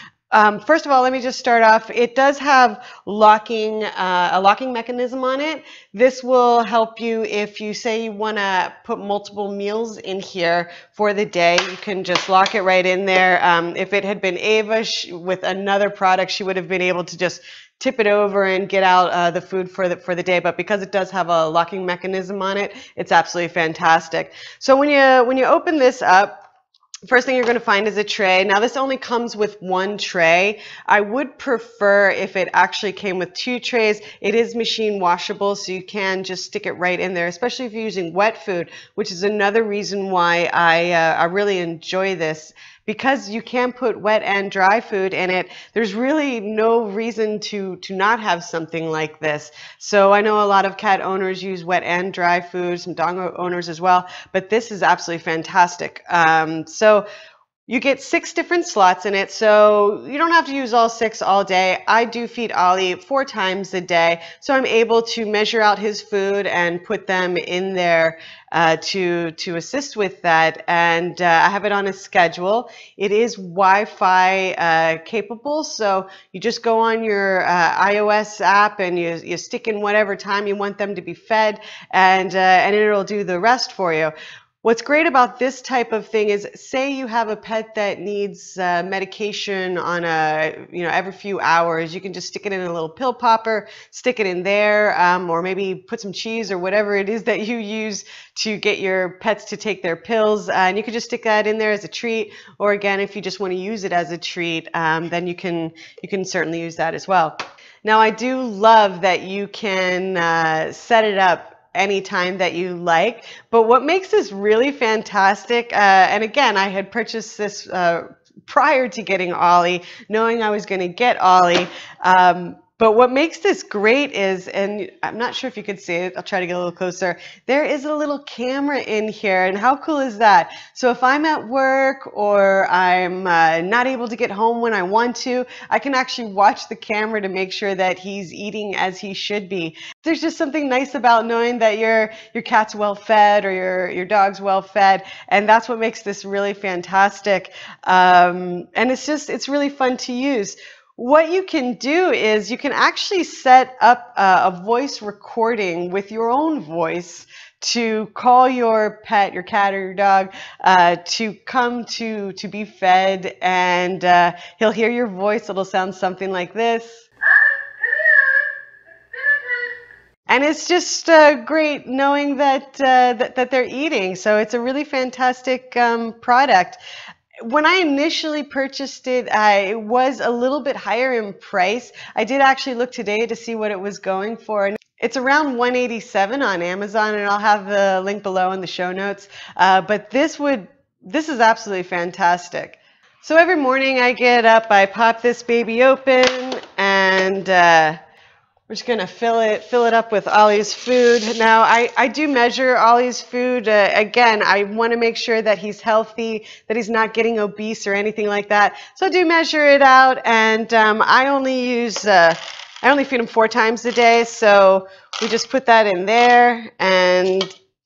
Um, first of all, let me just start off. It does have locking, uh, a locking mechanism on it. This will help you if you say you want to put multiple meals in here for the day. You can just lock it right in there. Um, if it had been Ava with another product, she would have been able to just tip it over and get out uh, the food for the for the day. But because it does have a locking mechanism on it, it's absolutely fantastic. So when you when you open this up, First thing you're going to find is a tray. Now this only comes with one tray. I would prefer if it actually came with two trays. It is machine washable so you can just stick it right in there, especially if you're using wet food, which is another reason why I, uh, I really enjoy this because you can put wet and dry food in it, there's really no reason to, to not have something like this. So I know a lot of cat owners use wet and dry food, some dog owners as well, but this is absolutely fantastic. Um, so you get six different slots in it, so you don't have to use all six all day. I do feed Ollie four times a day, so I'm able to measure out his food and put them in there uh, to, to assist with that. And uh, I have it on a schedule. It is Wi-Fi uh, capable, so you just go on your uh, iOS app and you, you stick in whatever time you want them to be fed, and, uh, and it'll do the rest for you. What's great about this type of thing is, say you have a pet that needs uh, medication on a, you know, every few hours, you can just stick it in a little pill popper, stick it in there, um, or maybe put some cheese or whatever it is that you use to get your pets to take their pills, uh, and you can just stick that in there as a treat. Or again, if you just want to use it as a treat, um, then you can you can certainly use that as well. Now, I do love that you can uh, set it up anytime that you like. But what makes this really fantastic, uh, and again, I had purchased this uh, prior to getting Ollie, knowing I was going to get Ollie. Um, but what makes this great is, and I'm not sure if you could see it, I'll try to get a little closer. There is a little camera in here, and how cool is that? So if I'm at work or I'm uh, not able to get home when I want to, I can actually watch the camera to make sure that he's eating as he should be. There's just something nice about knowing that your your cat's well fed or your your dog's well fed, and that's what makes this really fantastic. Um, and it's just it's really fun to use what you can do is you can actually set up a, a, voice recording with your own voice to call your pet, your cat or your dog, uh, to come to to be fed, and uh, he'll hear your voice. It'll sound something like this. And it's just uh, great knowing that, uh, that, that they're eating. So it's a really fantastic um, product when I initially purchased it, I it was a little bit higher in price. I did actually look today to see what it was going for. And It's around 187 on Amazon, and I'll have the link below in the show notes. Uh, but this would, this is absolutely fantastic. So every morning I get up, I pop this baby open, and uh, we're just gonna fill it, fill it up with Ollie's food. Now I, I do measure Ollie's food. Uh, again, I want to make sure that he's healthy, that he's not getting obese or anything like that. So I do measure it out, and um, I only use. Uh, I only feed him four times a day, so we just put that in there and